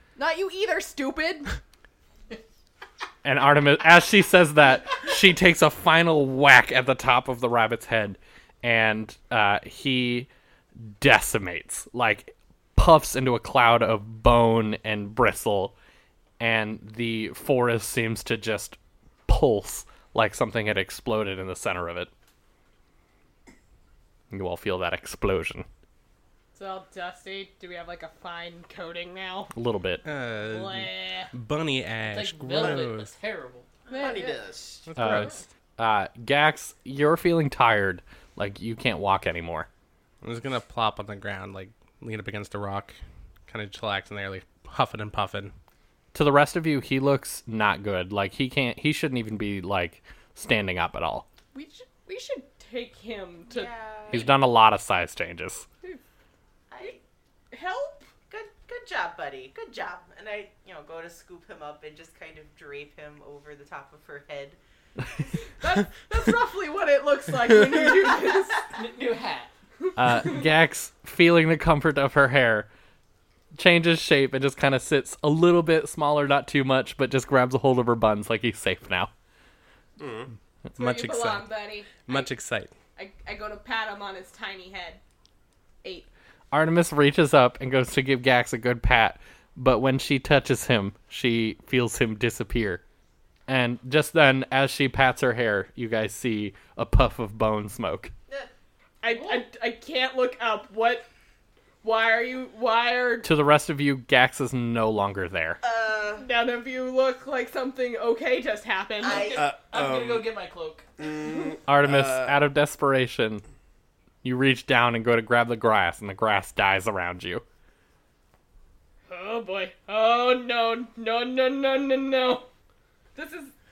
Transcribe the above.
Not you either, stupid. And Artemis, as she says that, she takes a final whack at the top of the rabbit's head, and uh, he decimates, like puffs into a cloud of bone and bristle, and the forest seems to just pulse like something had exploded in the center of it. You all feel that explosion It's all dusty. Do we have like a fine coating now? a little bit. Uh, Bleh. bunny ash, Like velvet gross. was terrible. Honey dust. That's Uh, gross. uh, Gax, you're feeling tired. Like you can't walk anymore. I'm just gonna plop on the ground, like lean up against a rock, kind of chillax in there, like huffing and puffing. To the rest of you, he looks not good. Like he can't. He shouldn't even be like standing up at all. We should we should take him to He's done a lot of size changes. I, help. good, good job, buddy. Good job. And I, you know, go to scoop him up and just kind of drape him over the top of her head. That's that's roughly what it looks like when you do this. N- new hat. Uh, Gax, feeling the comfort of her hair, changes shape and just kind of sits a little bit smaller, not too much, but just grabs a hold of her buns like he's safe now. That's Much where you belong, excite- buddy. Much excite. I, I go to pat him on his tiny head. Eight. Artemis reaches up and goes to give Gax a good pat, but when she touches him, she feels him disappear. And just then, as she pats her hair, you guys see a puff of bone smoke. I, I, I can't look up. What? Why are you? Why are To the rest of you, Gax is no longer there. Uh, none of you look like something okay just happened? I, Uh, I'm um, gonna go get my cloak. Artemis, uh, out of desperation, you reach down and go to grab the grass, and the grass dies around you. Oh boy. Oh no. No, no, no, no, no. This is.